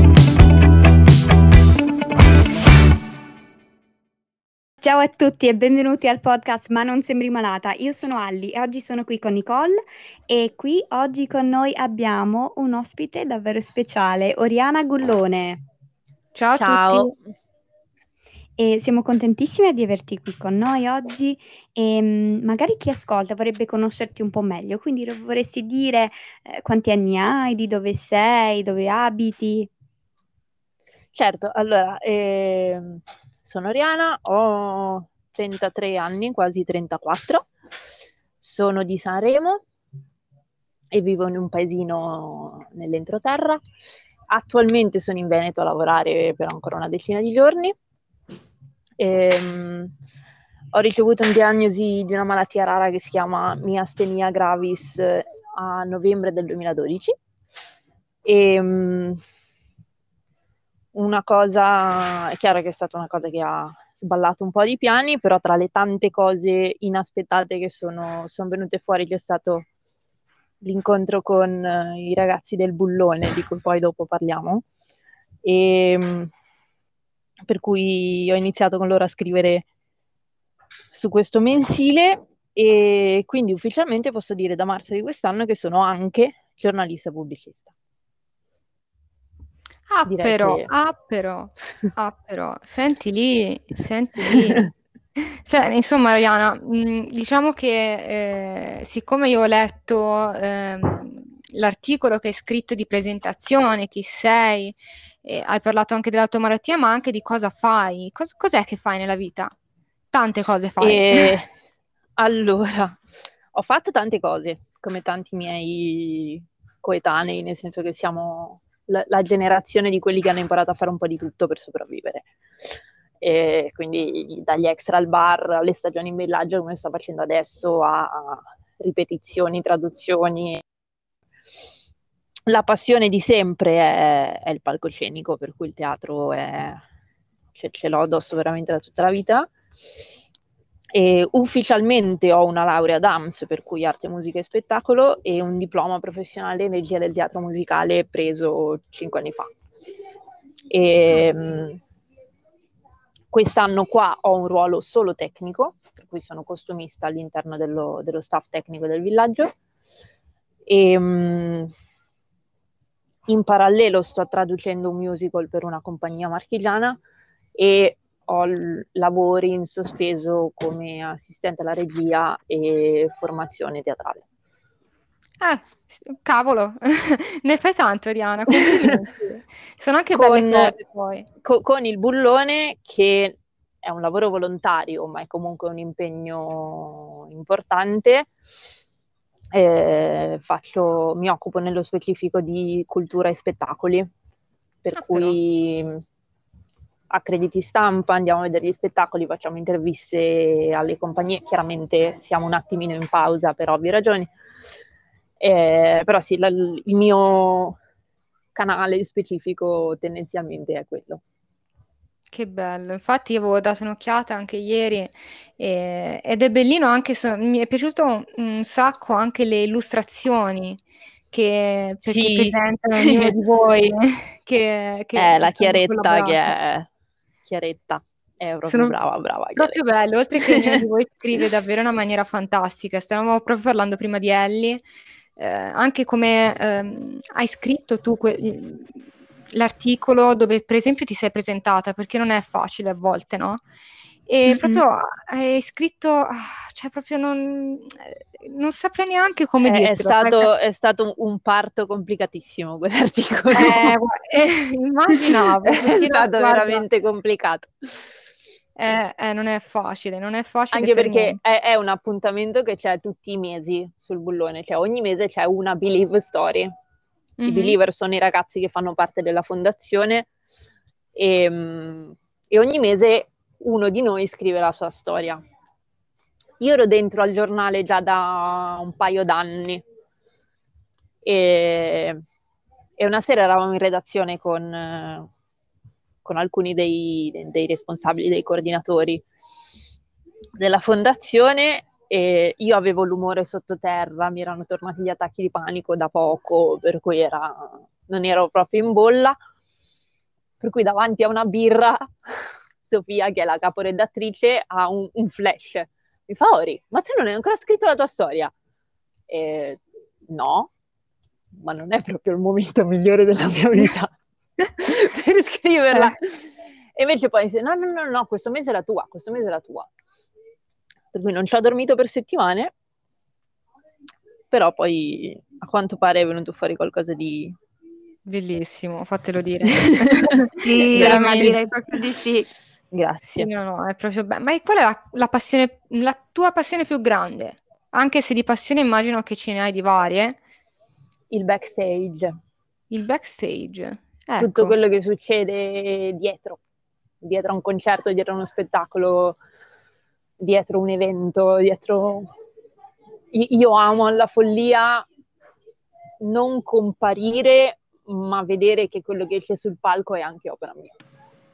Ciao a tutti e benvenuti al podcast Ma non sembri malata. Io sono Alli e oggi sono qui con Nicole e qui oggi con noi abbiamo un ospite davvero speciale, Oriana Gullone. Ciao, Ciao. a tutti. E siamo contentissime di averti qui con noi oggi e mm, magari chi ascolta vorrebbe conoscerti un po' meglio, quindi vorresti dire eh, quanti anni hai, di dove sei, dove abiti? Certo, allora, ehm, sono Oriana, ho 33 anni, quasi 34, sono di Sanremo e vivo in un paesino nell'entroterra. Attualmente sono in Veneto a lavorare per ancora una decina di giorni. Ehm, ho ricevuto una diagnosi di una malattia rara che si chiama miastenia gravis eh, a novembre del 2012. E, mm, una cosa, è chiaro che è stata una cosa che ha sballato un po' di piani, però tra le tante cose inaspettate che sono, sono venute fuori c'è stato l'incontro con eh, i ragazzi del bullone, di cui poi dopo parliamo, e mm, per cui ho iniziato con loro a scrivere su questo mensile e quindi ufficialmente posso dire da marzo di quest'anno che sono anche giornalista pubblicista. Ah, Direi però, che- ah, però, ah, però. Senti lì, senti lì. Cioè, insomma, Ariana, mh, diciamo che eh, siccome io ho letto ehm, l'articolo che hai scritto di presentazione, chi sei, e hai parlato anche della tua malattia, ma anche di cosa fai. Cos- cos'è che fai nella vita? Tante cose fai. E allora, ho fatto tante cose, come tanti miei coetanei, nel senso che siamo la, la generazione di quelli che hanno imparato a fare un po' di tutto per sopravvivere. E quindi dagli extra al bar, alle stagioni in villaggio, come sto facendo adesso, a ripetizioni, traduzioni. La passione di sempre è, è il palcoscenico, per cui il teatro è, ce, ce l'ho addosso veramente da tutta la vita. E ufficialmente ho una laurea DAMS, per cui arte, musica e spettacolo, e un diploma professionale in regia del teatro musicale preso cinque anni fa. E, mh, quest'anno qua ho un ruolo solo tecnico, per cui sono costumista all'interno dello, dello staff tecnico del villaggio. E, mh, in parallelo sto traducendo un musical per una compagnia marchigiana e ho lavori in sospeso come assistente alla regia e formazione teatrale. Eh, s- cavolo, ne fai tanto, Ariana. Sono anche belle Con- cose poi. Co- con il bullone che è un lavoro volontario, ma è comunque un impegno importante. Eh, faccio- mi occupo nello specifico di cultura e spettacoli, per Ah, cui mh, accrediti stampa, andiamo a vedere gli spettacoli, facciamo interviste alle compagnie, chiaramente siamo un attimino in pausa per ovvie ragioni, Eh, però sì, la- il mio canale specifico tendenzialmente è quello. Che bello, infatti io avevo dato un'occhiata anche ieri e- ed è bellino anche, so- mi è piaciuto un sacco anche le illustrazioni che, perché Sì. presentano ognuno di voi, che, che Eh, la Chiaretta che è Chiaretta, è proprio Sono brava, brava Proprio Chiaretta. bello, oltre che ognuno di voi scrive davvero in una maniera fantastica. Stavamo proprio parlando prima di Ellie, eh, anche come ehm, hai scritto tu que- l'articolo dove per esempio ti sei presentata, perché non è facile a volte, no? E Mhm. proprio hai scritto, ah, cioè proprio non, non saprei neanche come È, è stato, è stato un parto complicatissimo quell'articolo. Eh, eh, immaginavo, È stato guarda, veramente complicato. eh, eh, non è facile, non è facile Anche per perché è, è un appuntamento che c'è tutti i mesi sul bullone, cioè ogni mese c'è una Believe Story. I Mhm. Believer sono i ragazzi che fanno parte della fondazione e, mm, e ogni mese uno di noi scrive la sua storia. Io ero dentro al giornale già da un paio d'anni e, e una sera eravamo in redazione con, con alcuni dei, dei responsabili, dei coordinatori della fondazione e io avevo l'umore sottoterra, mi erano tornati gli attacchi di panico da poco, per cui era, non ero proprio in bolla. Per cui davanti a una birra, Sofia, che è la caporedattrice, ha un, un flash. Mi fa, Ori, ma tu non hai ancora scritto la tua storia? E, no, ma non è proprio il momento migliore della mia vita per scriverla. E invece poi dice, no, no, no, no, questo mese è la tua, questo mese è la tua. Per cui non ci ho dormito per settimane, però poi a quanto pare è venuto fuori qualcosa di... Bellissimo, fatelo dire. Sì, ma direi proprio di sì. Grazie. Sì, no, no, è proprio bello. Ma qual è la, la passione, la tua passione più grande? Anche se di passione immagino che ce ne hai di varie. Il backstage, Il backstage. tutto Ecco. quello che succede dietro, dietro a un concerto, dietro a uno spettacolo, dietro un evento, dietro... Io amo la follia non comparire, ma vedere che quello che c'è sul palco è anche opera mia.